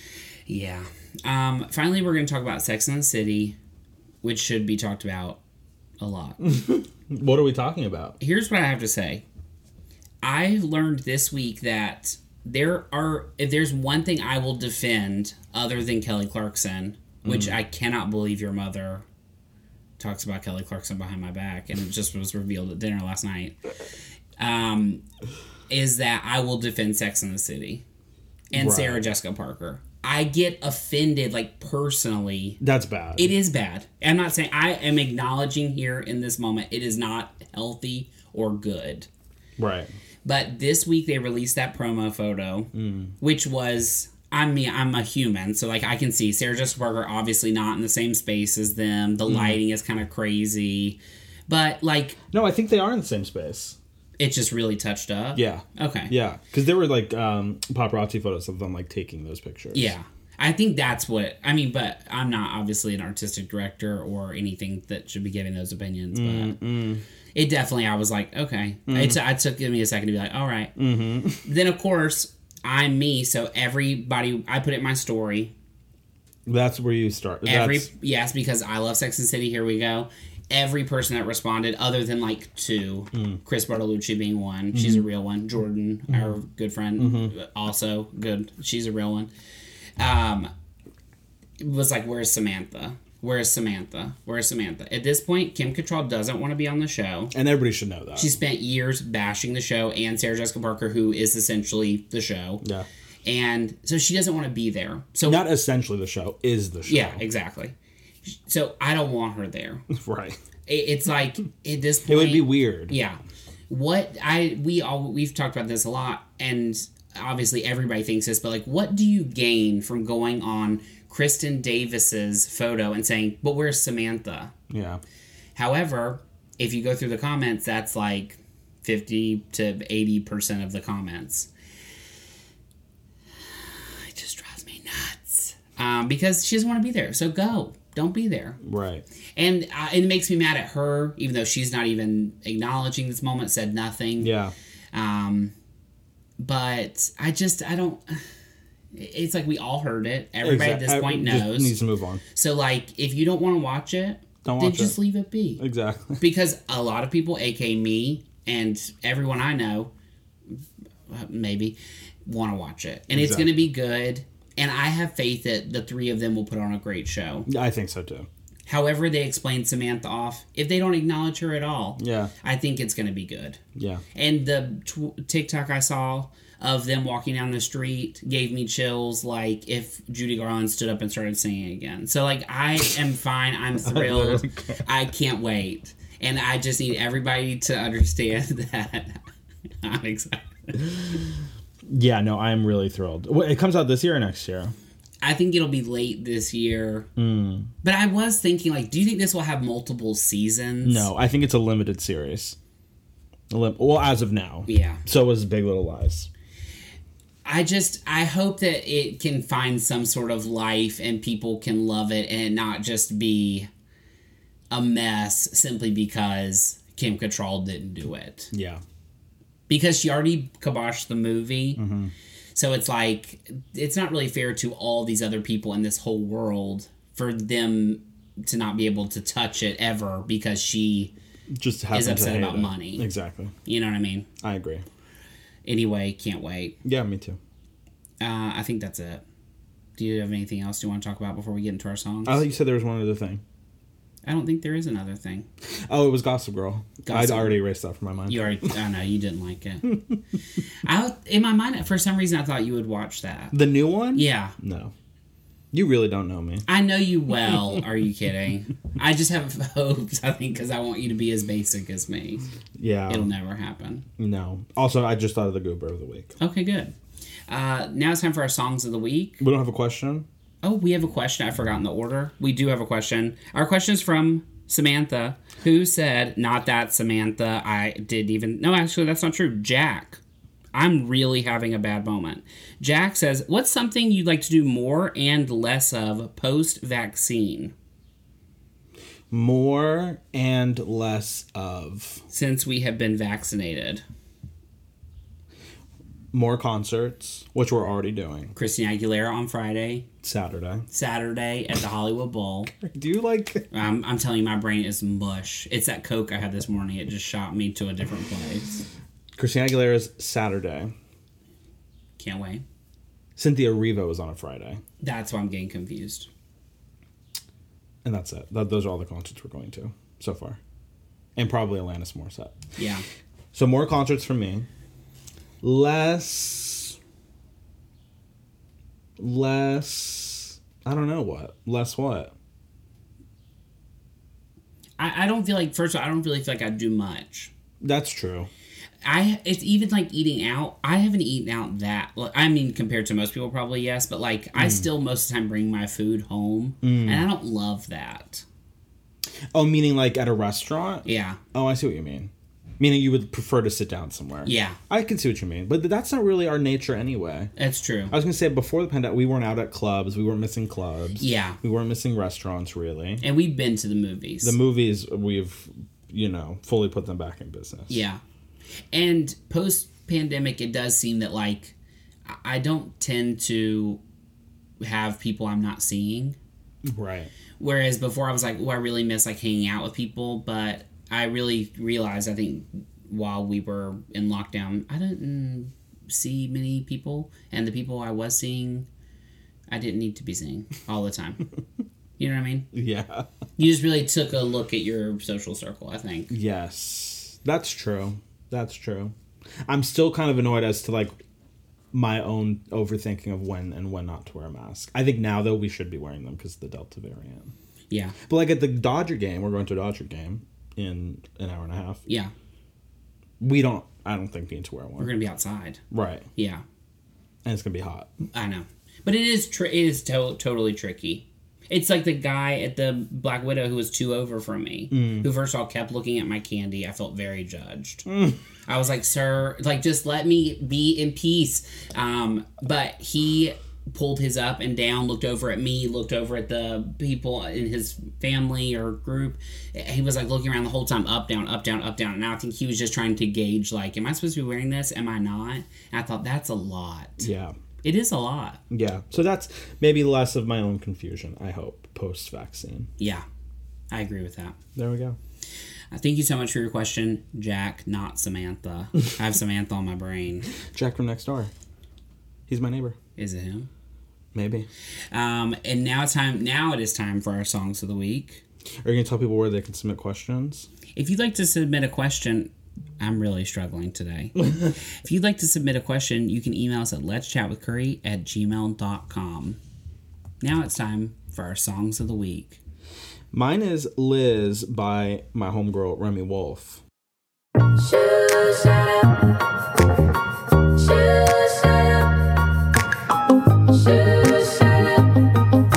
Yeah. Um, finally, we're going to talk about Sex and the City, which should be talked about a lot. What are we talking about? here's what I have to say. I learned this week that there are if there's one thing I will defend other than Kelly Clarkson, which I cannot believe your mother talks about Kelly Clarkson behind my back and it just was revealed at dinner last night. Um is that I will defend Sex in the City and Right. Sarah Jessica Parker. I get offended like personally That's bad. it is bad. I'm not saying I am acknowledging here in this moment it is not healthy or good. right. But this week they released that promo photo, which was I mean I'm a human, so like I can see Sarah Jessica Parker obviously not in the same space as them. The lighting is kind of crazy, but like No, I think they are in the same space. it's just really touched up. Yeah. Okay. Yeah. Because there were like um, paparazzi photos of them like taking those pictures. Yeah. I think that's what I mean, but I'm not obviously an artistic director or anything that should be giving those opinions. But it definitely, I was like, okay. It, t- it took me a second to be like, all right. Then of course I'm me, so everybody. I put it in my story. That's where you start. Every That's, yes, because I love Sex and the City. Here we go. Every person that responded, other than like two, Hmm. Chris Bartolucci being one, she's a real one. Jordan, our good friend, Hmm. also good. She's a real one. Um, was like, "Where's Samantha? Where's Samantha? Where's Samantha?" At this point, Kim Cattrall doesn't want to be on the show. and everybody should know that. She spent years bashing the show and Sarah Jessica Parker, who is essentially the show, yeah. and so she doesn't want to be there. So Not essentially the show, is the show. yeah, exactly. So I don't want her there. Right. It- It's like at this point, It would be weird. yeah. What I we all we've talked about this a lot, and obviously everybody thinks this, but like, what do you gain from going on Kristen Davis's photo and saying, "But where's Samantha?" Yeah. However, if you go through the comments, that's like fifty to eighty percent of the comments. It just drives me nuts um, because she doesn't want to be there. So go, don't be there. Right. And uh, it makes me mad at her, even though she's not even acknowledging this moment, said nothing. Yeah. Um, but I just, I don't. It's like we all heard it. Everybody at this point I- just knows. needs to move on. So like, if you don't want to watch it, Don't then watch just it. leave it be. Exactly. Because a lot of people, aka me and everyone I know, uh, maybe want to watch it, and it's Exactly. going to be good. And I have faith that the three of them will put on a great show. I think so too. However, they explain Samantha off. If they don't acknowledge her at all, Yeah. I think it's going to be good. Yeah. And the tw- TikTok I saw of them walking down the street gave me chills, like if Judy Garland stood up and started singing again. So, like, I am fine. I'm thrilled. I can't wait. And I just need everybody to understand that I'm excited. Yeah. No, I am really thrilled. Wait, It comes out this year or next year. I think it'll be late this year. But I was thinking, like, do you think this will have multiple seasons? No, I think it's a limited series. A lim- Well, as of now. Yeah. So was Big Little Lies. I just I hope that it can find some sort of life and people can love it and it not just be a mess simply because Kim Cattrall didn't do it Yeah. because she already kiboshed the movie. So it's like it's not really fair to all these other people in this whole world for them to not be able to touch it ever because she, Just happened upset to hate about it. money. Exactly. you know what I mean. I agree. Anyway, can't wait. Yeah, me too. Uh, I think that's it. Do you have anything else you want to talk about before we get into our songs? I thought you said there was one other thing. I don't think there is another thing. Oh, it was Gossip Girl. Gossip- I'd already erased that from my mind. You already, I know you didn't like it. I was- in my mind for some reason I thought you would watch that. The new one? Yeah, No. You really don't know me. I know you well. Are you kidding? I just have hopes. I think because I want you to be as basic as me. Yeah. It'll never happen. No. Also, I just thought of the goober of the week. Okay, good. Uh, now it's time for our songs of the week. We don't have a question. Oh, we have a question. I've forgotten the order. We do have a question. Our question is from Samantha, who said, Not that Samantha. I didn't even. No, actually, that's not true. Jack. I'm really having a bad moment. Jack says, What's something you'd like to do more and less of post vaccine? More and less of Since we have been vaccinated. more concerts, which we're already doing Christina Aguilera on Friday, Saturday. Saturday at the Hollywood Bowl. Do you like? I'm, I'm telling you, my brain is mush. It's that Coke I had this morning. It just shot me to a different place. Christina Aguilera's Saturday. Can't wait. Cynthia Erivo is on a Friday, That's why I'm getting confused. and that's it. Th- those are all the concerts we're going to so far, and probably Alanis Morissette. Yeah. So more concerts for me, less, less. I don't know what. Less what? I, I don't feel like first of all, I don't really feel like I do much. That's true. I it's even like eating out. I haven't eaten out that. Like, I mean, compared to most people, probably yes, but like I Mm. still most of the time bring my food home, and I don't love that. Oh, meaning like at a restaurant? Yeah, Oh, I see what you mean. Meaning you would prefer to sit down somewhere. yeah, I can see what you mean, but th- that's not really our nature anyway. that's true. I was gonna say before the pandemic, we weren't out at clubs. We weren't missing clubs. Yeah, We weren't missing restaurants really. and we've been to the movies. The movies we've, you know, fully put them back in business. yeah, and post pandemic, it does seem that like I- I don't tend to have people I'm not seeing. Right. Whereas before I was like, oh, I really miss like hanging out with people, but I really realized I think while we were in lockdown, I didn't see many people, and the people I was seeing, I didn't need to be seeing all the time. you know what I mean? Yeah. You just really took a look at your social circle. I think. Yes, that's true. That's true. I'm still kind of annoyed as to like my own overthinking of when and when not to wear a mask. I think now though we should be wearing them because of the Delta variant. Yeah, But like at the Dodger game, we're going to a Dodger game in an hour and a half. yeah. We don't. I don't think we need to wear We're one. gonna be outside. Right, Yeah, and it's gonna be hot. I know, but it is tr- it is to- totally tricky. It's like the guy at the Black Widow who was two over from me, who first of all kept looking at my candy. I felt very judged. I was like, "Sir, like just let me be in peace." Um, but he pulled his up and down, looked over at me, looked over at the people in his family or group. He was like looking around the whole time, up down, up down, up down. And I think he was just trying to gauge, like, "Am I supposed to be wearing this? Am I not?" And I thought that's a lot. Yeah, It is a lot. Yeah. So that's maybe less of my own confusion, I hope, post vaccine. Yeah, I agree with that. There we go. Uh, Thank you so much for your question, Jack, not Samantha. I have Samantha on my brain. Jack from next door. He's my neighbor. Is it him? Maybe. Um, and now it's time. Now it is time for our songs of the week. Are you going to tell people where they can submit questions? If you'd like to submit a question, I'm really struggling today. if you'd like to submit a question, you can email us at let's chat with curry at gmail.com. Now it's time for our songs of the week. Mine is Liz by my homegirl, Remy Wolf. Shoes, shut up. Shoes, shut up. Shoes, shut up.